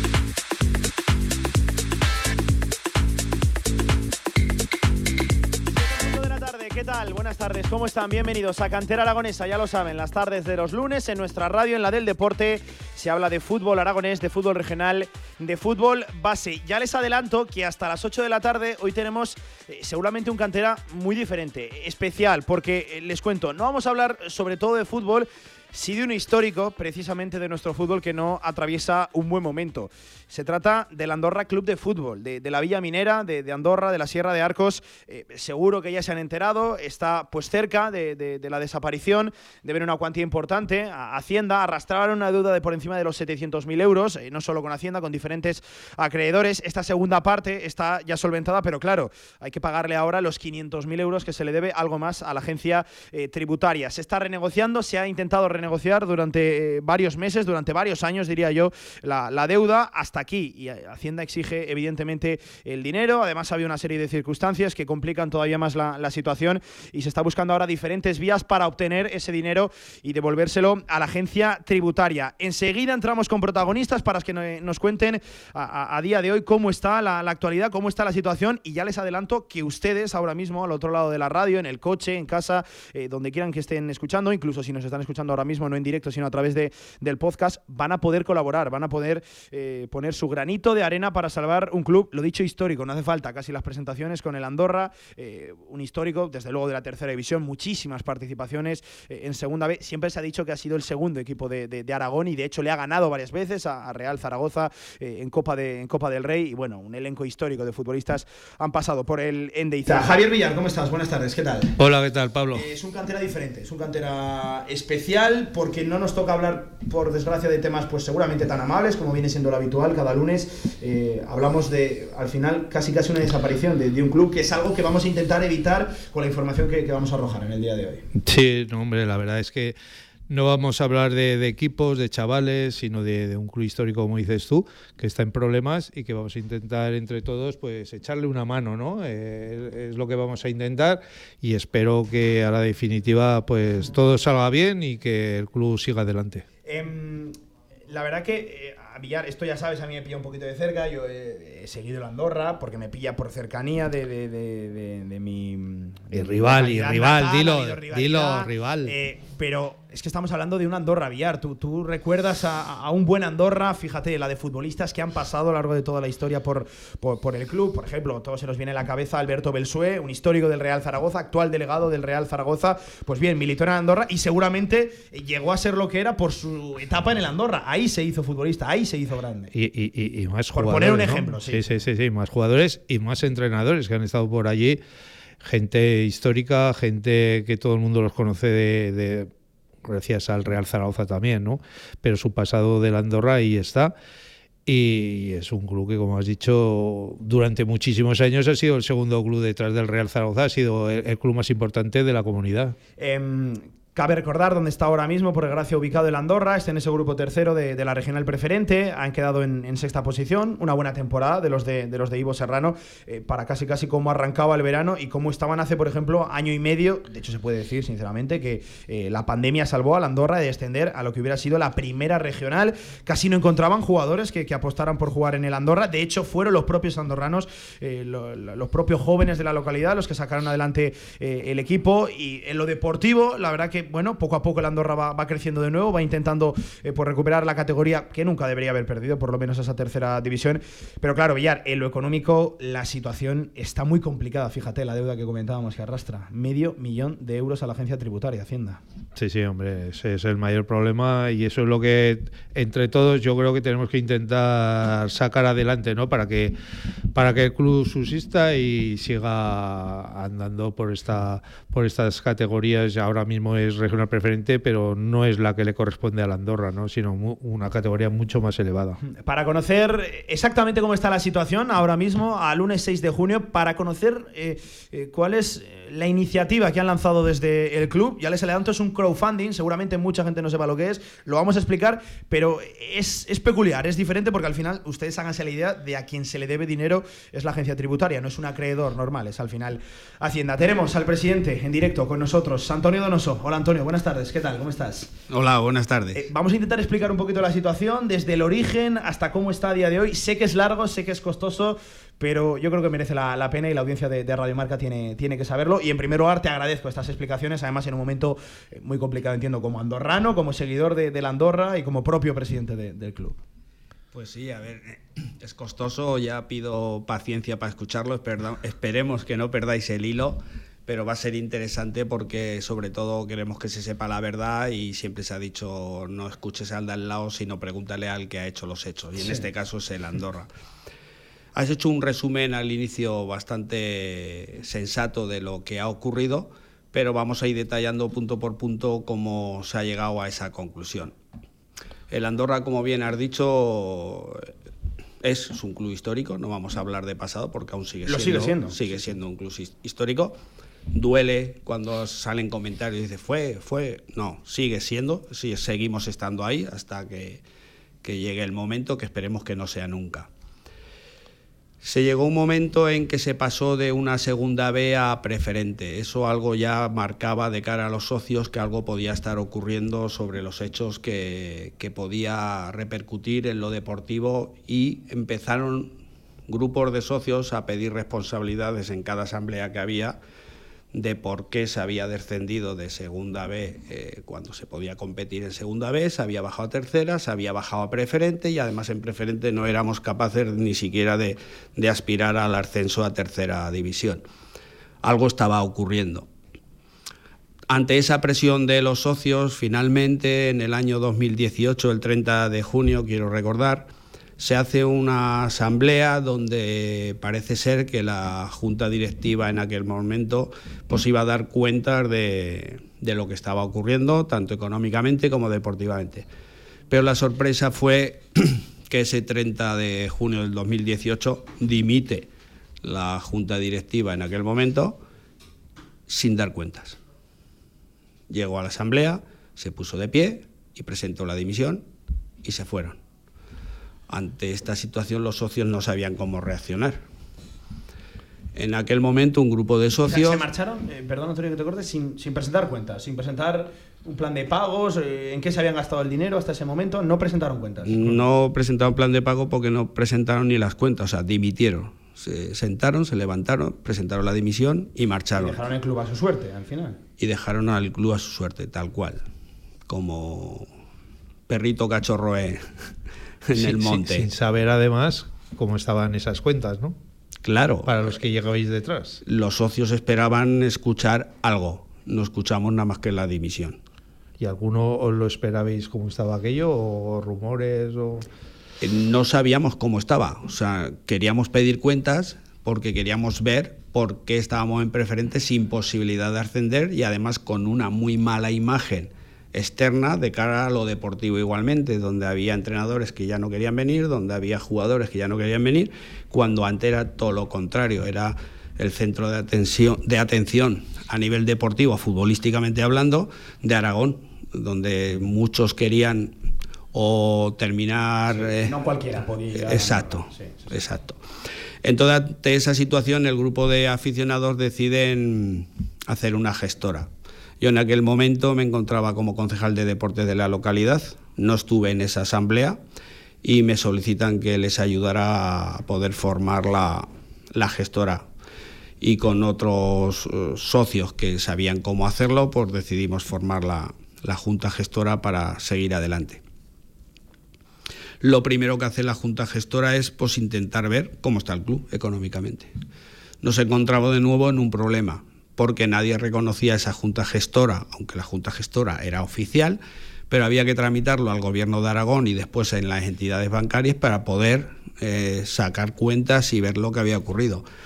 Buenas tardes, ¿cómo están? Bienvenidos a Cantera Aragonesa, ya lo saben, las tardes de los lunes en nuestra radio, en la del deporte, se habla de fútbol aragonés, de fútbol regional, de fútbol base. Ya les adelanto que hasta las 8 de la tarde hoy tenemos eh, seguramente un cantera muy diferente, especial, porque eh, les cuento, no vamos a hablar sobre todo de fútbol, sí de un histórico precisamente de nuestro fútbol que no atraviesa un buen momento. Se trata del Andorra Club de Fútbol, de, la Villa Minera, de, Andorra, de la Sierra de Arcos. Eh, seguro que ya se han enterado, está pues cerca de, la desaparición, deben una cuantía importante. A Hacienda arrastraron una deuda de por encima de los 700.000 euros, eh, no solo con Hacienda, con diferentes acreedores. Esta segunda parte está ya solventada, pero claro, hay que pagarle ahora los 500.000 euros que se le debe algo más a la agencia eh, tributaria. Se está renegociando, se ha intentado renegociar durante varios meses, durante varios años, diría yo, la, la deuda hasta aquí y Hacienda exige evidentemente el dinero. Además había una serie de circunstancias que complican todavía más la, situación y se está buscando ahora diferentes vías para obtener ese dinero y devolvérselo a la agencia tributaria. Enseguida entramos con protagonistas para que nos cuenten a, día de hoy cómo está la, actualidad, cómo está la situación y ya les adelanto que ustedes ahora mismo al otro lado de la radio, en el coche, en casa, eh, donde quieran que estén escuchando, incluso si nos están escuchando ahora mismo no en directo sino a través de, del podcast, van a poder colaborar, van a poder eh, poner su granito de arena para salvar un club, lo dicho, histórico. No hace falta casi las presentaciones con el Andorra, eh, un histórico, desde luego de la tercera división, muchísimas participaciones eh, en segunda vez. Siempre se ha dicho que ha sido el segundo equipo de, Aragón y de hecho le ha ganado varias veces a, Real Zaragoza eh, en, Copa de, en Copa del Rey. Y bueno, un elenco histórico de futbolistas han pasado por el Endeiza. Javier Villar, ¿cómo estás? Buenas tardes, ¿qué tal? Hola, ¿qué tal, Pablo? es un cantera diferente, es un cantera especial porque no nos toca hablar, por desgracia, de temas pues seguramente tan amables como viene siendo lo habitual cada lunes eh, hablamos de, al final, casi casi una desaparición de, un club, que es algo que vamos a intentar evitar con la información que, vamos a arrojar en el día de hoy. Sí, no, hombre, la verdad es que no vamos a hablar de, equipos, de chavales, sino de, un club histórico, como dices tú, que está en problemas y que vamos a intentar entre todos pues echarle una mano, ¿no? Eh, es lo que vamos a intentar y espero que a la definitiva pues todo salga bien y que el club siga adelante. Em, la verdad que eh, Villar, esto ya sabes, a mí me pilla un poquito de cerca. Yo he, seguido la Andorra porque me pilla por cercanía de, de, de, mi. rival, y rival, dilo, dilo, rival. Eh, pero es que estamos hablando de un Andorra Villar. Tú, tú recuerdas a, un buen Andorra, fíjate, la de futbolistas que han pasado a lo largo de toda la historia por, por, el club. Por ejemplo, todo se nos viene a la cabeza Alberto Belsué, un histórico del Real Zaragoza, actual delegado del Real Zaragoza. Pues bien, militó en Andorra y seguramente llegó a ser lo que era por su etapa en el Andorra. Ahí se hizo futbolista, ahí se hizo grande. Y, más jugadores. Por poner un ejemplo, sí. Sí, sí, sí, más jugadores y más entrenadores que han estado por allí gente histórica, gente que todo el mundo los conoce de, gracias al Real Zaragoza también, ¿no? Pero su pasado del Andorra ahí está. Y es un club que, como has dicho, durante muchísimos años ha sido el segundo club detrás del Real Zaragoza, ha sido el, club más importante de la comunidad. Em, Cabe recordar dónde está ahora mismo, por desgracia, ubicado el Andorra, está en ese grupo tercero de, la regional preferente, han quedado en, sexta posición, una buena temporada de los de, los de Ivo Serrano, eh, para casi casi cómo arrancaba el verano y cómo estaban hace, por ejemplo, año y medio, de hecho se puede decir sinceramente que eh, la pandemia salvó al Andorra de descender a lo que hubiera sido la primera regional, casi no encontraban jugadores que, apostaran por jugar en el Andorra, de hecho fueron los propios andorranos, eh, los propios jóvenes de la localidad los que sacaron adelante el equipo. Y en lo deportivo, la verdad que bueno, poco a poco el Andorra va, creciendo de nuevo, va intentando eh, pues recuperar la categoría que nunca debería haber perdido, por lo menos esa tercera división. Pero claro, Villar, en lo económico la situación está muy complicada. Fíjate la deuda que comentábamos que arrastra. Medio millón de euros a la agencia tributaria, Hacienda. Sí, sí, hombre, ese es el mayor problema y eso es lo que entre todos yo creo que tenemos que intentar sacar adelante, ¿no? Para que, para que el club subsista y siga andando por esta por estas categorías. Ahora mismo es regional preferente, pero no es la que le corresponde a la Andorra, ¿no? sino una categoría mucho más elevada. Para conocer exactamente cómo está la situación ahora mismo, a lunes 6 de junio, para conocer eh, eh, cuál es la iniciativa que han lanzado desde el club, ya les adelanto, es un crowdfunding, seguramente mucha gente no sepa lo que es, lo vamos a explicar, pero es, es peculiar, es diferente porque al final ustedes háganse la idea de a quien se le debe dinero es la agencia tributaria, no es un acreedor normal, es al final Hacienda. Tenemos al presidente en directo con nosotros, Antonio Donoso. Hola Antonio, buenas tardes, ¿qué tal? ¿Cómo estás? Hola, buenas tardes. Eh, vamos a intentar explicar un poquito la situación, desde el origen hasta cómo está a día de hoy. Sé que es largo, sé que es costoso, pero yo creo que merece la, pena y la audiencia de, de, Radio Marca tiene, tiene que saberlo. Y en primer lugar, te agradezco estas explicaciones, además en un momento eh, muy complicado, entiendo, como andorrano, como seguidor de, la Andorra y como propio presidente del club. Pues sí, a ver, es costoso, ya pido paciencia para escucharlo, esperemos que no perdáis el hilo, pero va a ser interesante porque sobre todo queremos que se sepa la verdad y siempre se ha dicho no escuches al de al lado, sino pregúntale al que ha hecho los hechos, y en este caso es el Andorra. Has hecho un resumen al inicio bastante sensato de lo que ha ocurrido, pero vamos a ir detallando punto por punto cómo se ha llegado a esa conclusión. El Andorra, como bien has dicho, es, un club histórico, no vamos a hablar de pasado porque aún sigue siendo, sigue siendo. Sigue siendo un club histórico. Duele cuando salen comentarios y dice fue, fue. No, sigue siendo, sí, seguimos estando ahí hasta que, que llegue el momento que esperemos que no sea nunca se llegó un momento en que se pasó de una segunda B a preferente. Eso algo ya marcaba de cara a los socios que algo podía estar ocurriendo sobre los hechos que, que podía repercutir en lo deportivo y empezaron grupos de socios a pedir responsabilidades en cada asamblea que había de por qué se había descendido de segunda B eh, cuando se podía competir en segunda B, se había bajado a tercera, se había bajado a preferente y además en preferente no éramos capaces ni siquiera de, de aspirar al ascenso a tercera división. Algo estaba ocurriendo. Ante esa presión de los socios, finalmente en el año 2018, el 30 de junio, quiero recordar, se hace una asamblea donde parece ser que la junta directiva en aquel momento pues iba a dar cuentas de, lo que estaba ocurriendo, tanto económicamente como deportivamente. Pero la sorpresa fue que ese 30 de junio del 2018 dimite la junta directiva en aquel momento sin dar cuentas. Llegó a la asamblea, se puso de pie y presentó la dimisión y se fueron. Ante esta situación los socios no sabían cómo reaccionar. En aquel momento un grupo de socios... ¿Se marcharon, eh, perdón Antonio que te corte, sin, presentar cuentas, sin presentar un plan de pagos, eh, en qué se habían gastado el dinero hasta ese momento, no presentaron cuentas? No presentaron plan de pago porque no presentaron ni las cuentas, o sea, dimitieron. Se sentaron, se levantaron, presentaron la dimisión y marcharon. Y dejaron el club a su suerte, al final. Y dejaron al club a su suerte, tal cual. Como perrito cachorro eh en el monte. Sin, saber además cómo estaban esas cuentas, ¿no? Claro. Para los que llegabais detrás. Los socios esperaban escuchar algo. No escuchamos nada más que la dimisión. ¿Y alguno os lo esperabais cómo estaba aquello? ¿O rumores? O... Eh, no sabíamos cómo estaba. O sea, queríamos pedir cuentas porque queríamos ver por qué estábamos en preferente sin posibilidad de ascender y además con una muy mala imagen externa de cara a lo deportivo igualmente, donde había entrenadores que ya no querían venir, donde había jugadores que ya no querían venir, cuando antes era todo lo contrario, era el centro de atención, de atención a nivel deportivo, futbolísticamente hablando, de Aragón, donde muchos querían o terminar... Eh, no cualquiera podía... Exacto, exacto. En toda esa situación el grupo de aficionados deciden hacer una gestora yo en aquel momento me encontraba como concejal de deportes de la localidad, no estuve en esa asamblea y me solicitan que les ayudara a poder formar la, gestora. Y con otros eh, socios que sabían cómo hacerlo, pues decidimos formar la, la junta gestora para seguir adelante. Lo primero que hace la junta gestora es pues, intentar ver cómo está el club económicamente. Nos encontramos de nuevo en un problema porque nadie reconocía esa junta gestora, aunque la junta gestora era oficial, pero había que tramitarlo al gobierno de Aragón y después en las entidades bancarias para poder eh, sacar cuentas y ver lo que había ocurrido,